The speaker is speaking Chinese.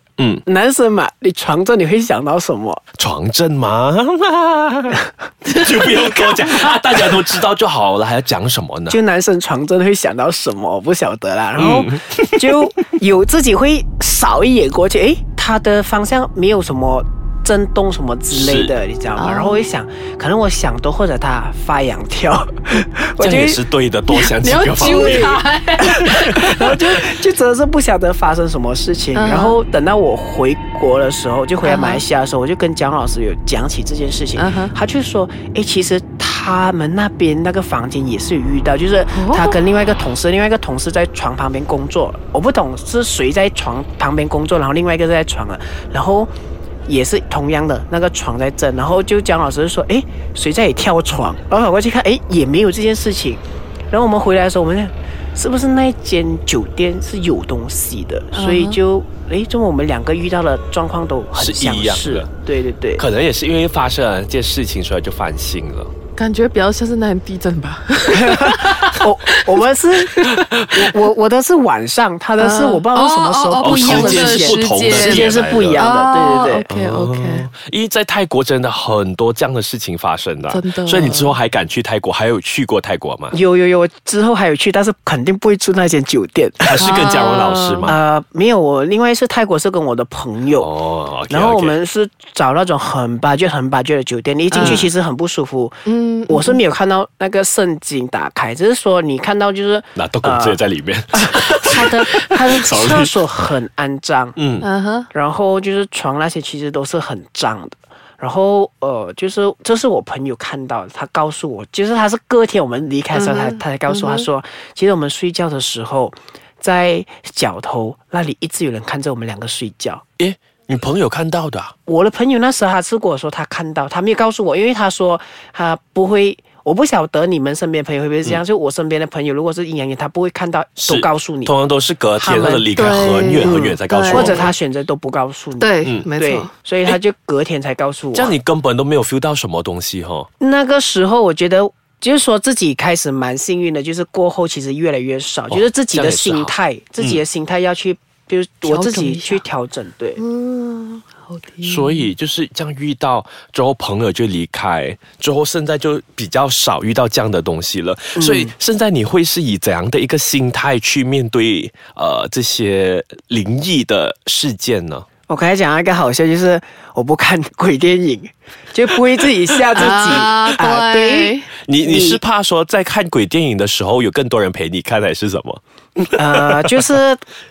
嗯，男生嘛，你床震你会想到什么？床震 吗？就不用多讲啊，大家都知道就好了，还要讲什么 呢？就男生床真的会想到什么，我不晓得嗯啦。然后就有自己会扫一眼过去，诶，他的方向没有什么震动什么之类的，你知道吗？哦然后我一想，可能我想多，或者他发痒跳， 我这就样也 是对的，多想你几要个方揪面。他，然后就就真的是不晓得发生什么事情。嗯然后等到我回国的时候，就回来嗯哼马来西亚的时候，我就跟蒋老师有讲起这件事情嗯哼，他就说，诶，其实他们那边那个房间也是有遇到，就是哦他跟另外一个同事，另外一个同事在床旁边工作，我不懂是谁在床旁边工作，然后另外一个在床了，然后。也是同样的那个床在震，然后就蒋老师就说：“诶，谁在跳床？”然后跑过去看，诶，也没有这件事情。然后我们回来的时候，我们想是不是那一间酒店是有东西的，嗯哼所以就诶，这么我们两个遇到的状况都很是相一样似的，对对对，可能也是因为发生了这件事情，所以就烦心了。感觉比较像是那种地震吧，我我们是，我我我的是晚上，他的是嗯我不知道是什么时哦哦候哦不一样的时间间是不同的时间是不一样的，对对，OK 对。OK，哦因为在泰国真的很多这样的事情发生的啊，真的所以你之后还敢去泰国，还有去过泰国吗？有有有，我之后还有去，但是肯定不会住那间酒店。还是跟嘉荣老哦师吗？呃，没有，我另外是泰国是跟我的朋友，哦，然后我们是找那种很巴爵、很巴爵的酒店，你一进去嗯其实很不舒服。嗯，我是没有看到那个圣经打开，只是说你看到就是 那都工作在里面，啊他的他的 Sorry 厕所很肮脏，嗯，嗯哼，然后就是床那些其实都是很脏的。然后呃，就是这是我朋友看到的，他告诉我，就是他是隔天我们离开的时候，嗯他哼他才告诉我嗯哼他说，其实我们睡觉的时候，在脚头那里一直有人看着我们两个睡觉。诶，你朋友看到的啊我的朋友那时候他是跟我说他看到，他没有告诉我，因为他说他不会。我不晓得你们身边朋友会不会这嗯样，就我身边的朋友，如果是阴阳眼，他不会看到，是都告诉你，通常都是隔他天们或者离开很远对很远才告诉对我或们，者他选择都不告诉你。嗯对，没对错，，所以他就隔天才告诉我。这样你根本都没有 feel 到什么东西哈、哦。那个时候，我觉得就是说自己开始蛮幸运的，就是过后其实越来越少，就是自己这样的也是好心态，自己的心态要去，比如我自调整一己下去嗯调整。对，嗯，好的，所嗯以就是这样遇到之后，朋友就离开，之后现在就比较少遇到这样的东西了。嗯所以现在你会是以怎样的一个心态去面对呃这些灵异的事件呢？我刚才讲到一个好笑，就是我不看鬼电影，就不会自己吓自 己啊，对，，你你你是怕说在看鬼电影的时候有更多人陪你看，还是什么？ 呃，就是